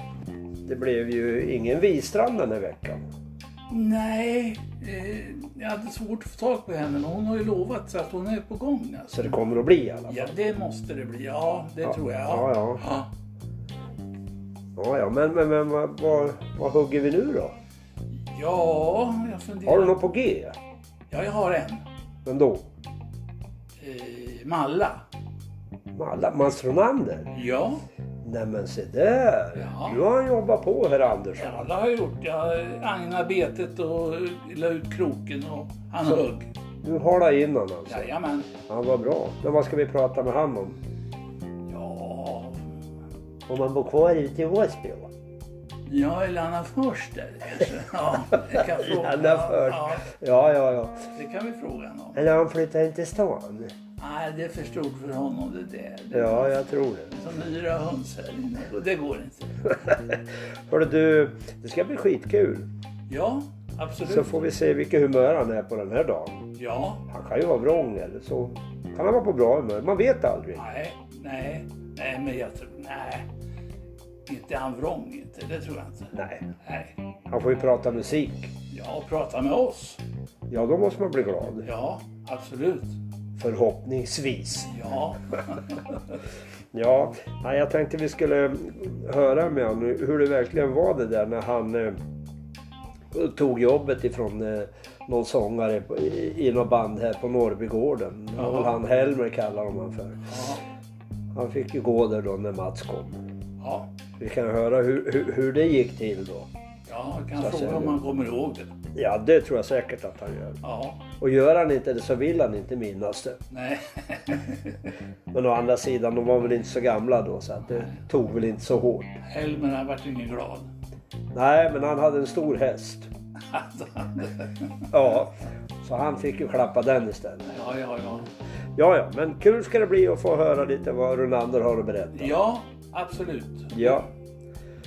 Det blev ju ingen Wistrand den här veckan. Nej, eh, jag hade svårt att få tag på henne men hon har ju lovat så att hon är på gång. Alltså. Så det kommer att bli i alla fall. Ja, det måste det bli. Ja, det tror jag. ja, ja. Ja. Ja, ja. Men, men, men vad, vad, vad hugger vi nu då? Ja, jag funderar. Har du något på G? Ja, jag har en. Men då? Eh, Malla. Malla- Mats Ronander? Ja, Nej men se där! Ja. Nu har han jobbat på herr Andersson. ja, det har jag gjort. Jag agnade betet och la ut kroken och han Så- högg. Du har det innan alltså. Jajamän. Han var bra. Men vad ska vi prata med han om? Ja, Om han bor kvar ute i Åsby va? ja eller han har först där kanske. Ja, det kan fråga. Han har först. Ja, Ja, ja, ja. det kan vi fråga honom. Eller han flyttar in till stan? Nej, det är för stort för honom det där. Det Ja, jag tror det. är Som yra höns här inne. Och det går inte. Hörru du, det ska bli skitkul. Ja, absolut. Så får vi se vilket humör han är på den här dagen. Ja, Han kan ju vara vrång eller så kan han vara på bra humör. Man vet aldrig. nej, nej, nej, men jag tror, nej. Inte han vrång inte, det tror jag inte. Nej, Nej, han får ju prata musik. ja, prata med oss. Ja, då måste man bli glad. Ja, absolut. Förhoppningsvis. Ja, Ja, nej, jag tänkte vi skulle höra med honom hur det verkligen var det där när han eh, tog jobbet ifrån eh, någon sångare på, i, i något band här på Norrbygården. Det var väl Jaha. Han Helmer kallar de han för. ja, Han fick ju gå där då när Mats kom. ja, Vi kan höra hur, hur, hur det gick till då. ja jag kan Så säger fråga om du. han kommer ihåg det. Ja, det tror jag säkert att han gör. Ja, Och gör han inte det så vill han inte minnas det. nej, Men å andra sidan, de var väl inte så gamla då så att det tog väl inte så hårt. Helmer han vart ingen glad. Nej, men han hade en stor häst. Alltså, Ja, så han fick ju klappa den istället. Ja, ja, ja. Ja, ja, men kul ska det bli att få höra lite vad Runander har att berätta. Ja, absolut. Ja.